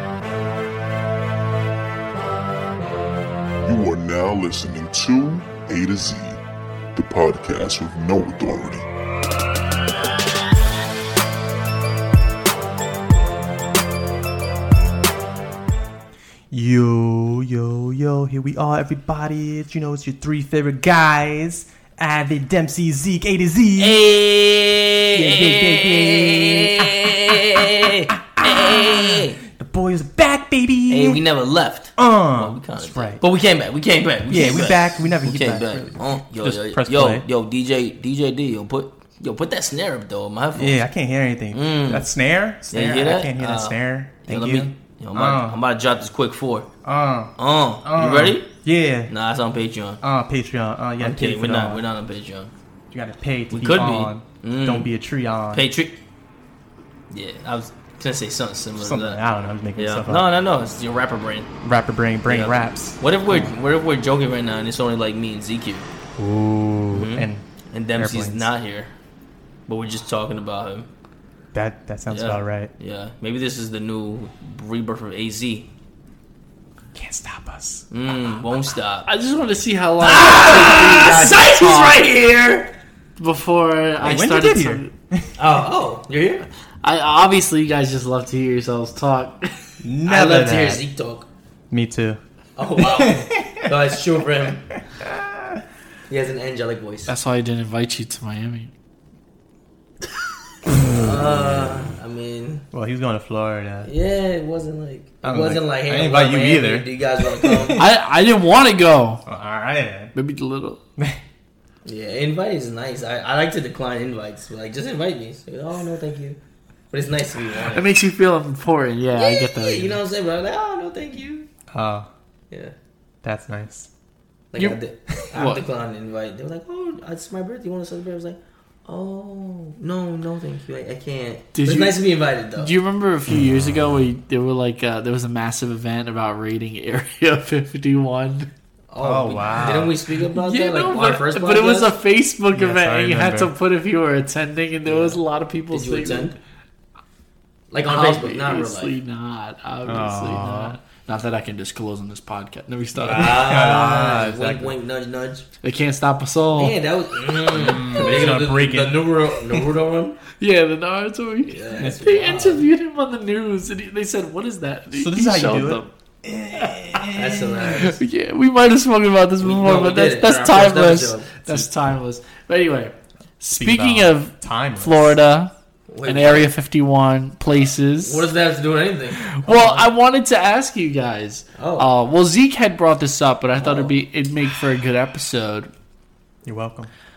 You are now listening to A to Z, the podcast with no authority. Yo, yo, yo, here we are, everybody. It's, you know, it's your three favorite guys. Avid, Dempsey, Zeke, A to Z. eh, Hey, hey, The boys are back, baby. hey, we never left. eh. Oh, uh, We kinda that's did. right. But we came back. We came back. Yeah, came we back. We never we get came back, back. really. Uh, yo, Just yo, press yo, play. yo, DJ, DJ D, yo, put, yo, put that snare up though. on My headphones. yeah, I can't hear anything. That snare? snare. Mm. hear that? I can't hear Uh, that snare. Yo, Thank let you. me- yo, I'm, about, Uh. I'm about to drop this quick four. Uh, Uh, uh, you ready? Yeah. Nah, it's on Patreon. Uh, Patreon. Uh, yeah, I'm kidding. We're not. We're You not on Patreon. gotta pay to We be could be. on. Mm. Don't be a tree on. Patreon. Yeah, I was gonna say something similar Something. to that. I don't know. I'm just making Yeah. stuff No, up. no, no. It's your rapper brain. Rapper brain, brain Yeah. raps. Um, What if we're what if we're joking right now and it's only like me and Zeke Ooh. Mm-hmm. And and Dempsey's Airplanes. not here, but we're just talking about him. that that sounds Yeah. about right. Yeah, maybe this is the new rebirth of AZ. Can't stop us. Mm, won't stop. I just want to see how long ah, Sight is right here. before I when started. did you get to, here? Oh, oh, you're here. I obviously you guys just love to hear yourselves talk. I Never love to that. hear Zeke talk. Me too. Oh wow, that's true for him. He has an angelic voice. Uh. That's why I didn't invite you to Miami. I mean, Well, he was going to Florida. yeah, it wasn't like it I'm wasn't like, I like, hey, ain't I'm invite going you to Miami. either. Do you guys want to come? I I didn't want to go. All right. Maybe a little. Yeah, invite is nice. I, I like to decline invites. But like, just invite me. It's like, oh no, thank you. But it's nice to be It wanted. makes you feel important. Yeah, I get Yeah, that. you know what I'm saying? But I'm like, oh no, thank you. Oh, Yeah, that's nice. like I, You- de- I What? declined an invite. They were like, oh, it's my birthday. You want to celebrate? I was like, oh no, no, thank you. I, I can't. Did it's you- nice to be invited though. Do you remember a few years ago where you- there were like uh, there was a massive event about raiding Area 51? Oh, we- wow. Didn't we speak about that? Like no, on but, our first but it was a podcast? Facebook Yes, event I and you had to remember. put if you were attending, and there was a lot of people Did you saying- attend? Like on Facebook, not in real Obviously life. not. Obviously Aw. not. Not that I can disclose on this podcast. No, we stop. Ah, exactly. Wink, wink, nudge, nudge. They can't stop us all. Man, that was. Mm, They're gonna the, break the it. Naruto, Naruto run. Yeah, the Naruto. Yeah, that's they wild. interviewed him on the news, and he, they said, "What is that?" So this is how you do it? That's hilarious. Them. Yeah, we might have spoken about this before, no, we but that's did it that's in our first timeless. episode. That's timeless. But anyway, speaking about of Timeless. Florida Wait, and Area 51 places, What does that have to do with anything? well, I wanted to ask you guys. Oh. uh, well, Zeke had brought this up, but I thought it'd be it'd make for a good episode. You're welcome.